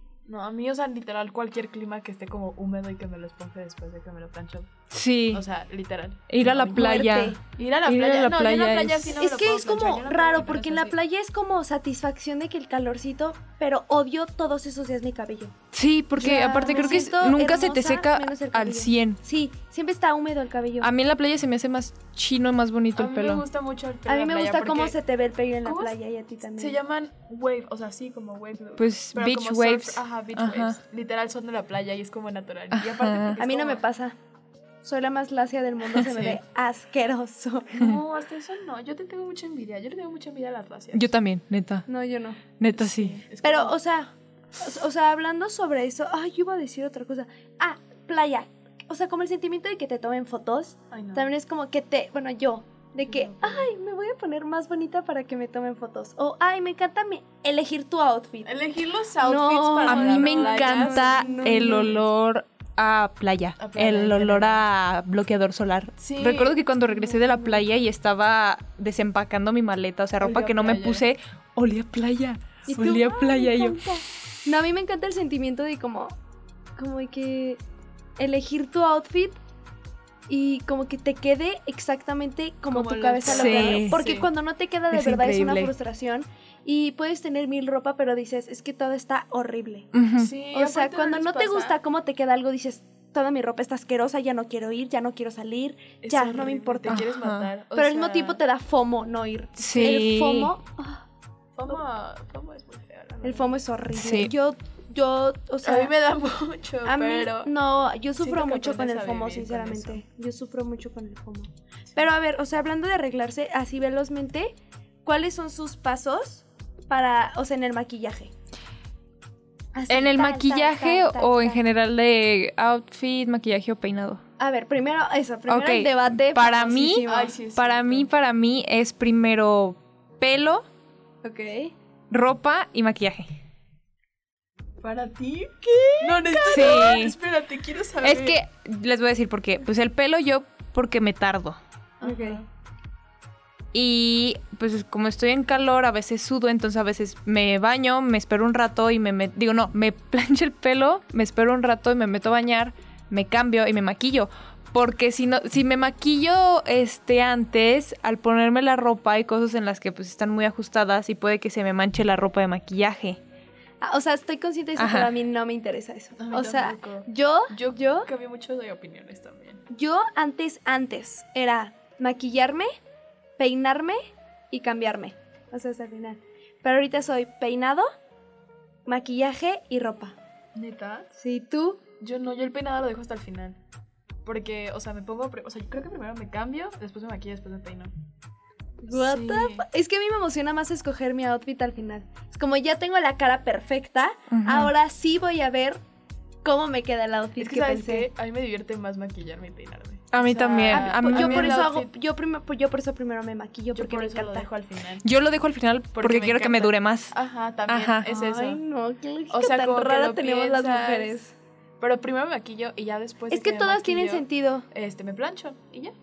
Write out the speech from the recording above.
no, a mí, o sea, literal, cualquier clima que esté como húmedo y que me lo esponje después de que me lo plancho. Sí, O sea, literal. ir a la Ay, playa. Fuerte. Ir a la Ir a playa. no, la yo en la playa playa es- sí no me es lo que puedo es planchar, yo como en la playa raro, me porque parece en la así. playa es como satisfacción de que el calorcito, pero odio todos esos días mi cabello. Sí, porque Ya, aparte me creo que es- siento nunca se te hermosa seca menos el al cabello. 100. Sí, siempre está húmedo el cabello. A mí en la playa se me hace más chino, más bonito A el mí me pelo. gusta mucho el pelo. A mí en la me playa gusta cómo porque se te ve el pelo en la ¿Cómo se- playa y a ti también. Se llaman wave, o sea, sí, como wave. Pues pero beach como surf- waves. ajá, beach Ajá. waves. Literal son de la playa y es como natural. Y aparte Ajá. porque es a mí no como- me pasa. Soy la más lacia del mundo, se me Sí. ve asqueroso. No, hasta eso no. Yo te tengo mucha envidia. Yo le tengo mucha envidia a las racias. Yo también, neta. No, yo no. Neta sí. es Pero, como- o sea, o, o sea, hablando sobre eso, ay, yo iba a decir otra cosa. Ah, playa. O sea, como el sentimiento de que te tomen fotos, Ay, no. también es como que te, bueno, yo, de que, ay, me voy a poner más bonita para que me tomen fotos. O, ay, me encanta mi- elegir tu outfit. Elegir los outfits No, para A mí la me playa. encanta no, el no. olor a playa, A playa, el literal. olor a bloqueador solar. Sí. Recuerdo que cuando regresé de la playa y estaba desempacando mi maleta, o sea, Olía ropa a que no me playa. puse, olía a playa. Y tú, Olía a "Ay, playa me y yo. encanta". No, a mí me encanta el sentimiento de como, como de que elegir tu outfit y como que te quede exactamente como, Como tu lo- cabeza lo Sí, planeó. Porque sí. cuando no te queda de Es verdad es una increíble. frustración y puedes tener mil ropa, pero dices, es que todo está horrible. Ujú. Sí, o sea, aparte cuando les no te pasa, gusta cómo te queda algo, dices, toda mi ropa está asquerosa, ya no quiero ir, ya no quiero salir. es ya, no me horrible, importa. Te quieres Ajá. matar. o pero al mismo sea, tiempo te da fomo no ir. Sí. El fomo, ah, FOMO, FOMO es muy feo. la el verdad. fomo es horrible. Sí. Yo, yo, o sea... a mí me da mucho, A mí, pero... no, yo sufro siento que mucho con el aprendes a FOMO, vivir con sinceramente. Yo sufro mucho con el FOMO. Pero a ver, o sea, hablando de arreglarse así velozmente, ¿cuáles son sus pasos para, o sea, en el maquillaje? Así, ¿En el tal, tal, maquillaje tal, tal, o en tal. general de outfit, maquillaje o peinado? A ver, primero eso, primero Ok, el debate. para mí- famosísimo. Ay, sí, es Para cierto. mí, para mí es primero pelo, Ok. ropa y maquillaje. ¿Para ti? ¿Qué? No, necesito... Sí. Espérate, quiero saber. Es que les voy a decir por qué. Pues el pelo yo porque me tardo. Ajá. Ok. Y pues como estoy en calor, a veces sudo, entonces a veces me baño, me espero un rato y me met- digo, no, me plancho el pelo, me espero un rato y me meto a bañar, me cambio y me maquillo. Porque si no, si me maquillo este antes, al ponerme la ropa hay cosas en las que pues están muy ajustadas y puede que se me manche la ropa de maquillaje. Ah, O sea, estoy consciente de eso, Ajá. pero a mí no me interesa eso. A mí O sea, tampoco. yo, Yo, yo, cambié mucho de opiniones también. yo antes, antes era maquillarme, peinarme y cambiarme. O sea, hasta el final. Pero ahorita soy peinado, maquillaje y ropa. ¿Neta? Sí, tú. Yo no, yo el peinado lo dejo hasta el final. Porque, o sea, me pongo. pri- O sea, yo creo que primero me cambio, después me maquillo, después me peino. What Sí. Es que a mí me emociona más escoger mi outfit al final. Es como ya tengo la cara perfecta, Ujú. ahora sí voy a ver cómo me queda el outfit Es que, que ¿sabes pensé. qué? A mí me divierte más maquillarme y peinarme. A mí también. Ah, A mí- yo a mí por el eso hago, outfit- yo, primero yo por eso primero me maquillo Yo porque por me eso lo encanta. dejo al final. Yo lo dejo al final porque, Porque me quiero que me encanta. Ah, dure más. Ajá, también. Ajá. Es eso. Ay, no, qué lógica O sea, tan como que rara lo tenemos las piensas. mujeres. Pero primero me maquillo y ya después. de Es que me todas tienen maquillo, sentido. Este, me plancho y ya.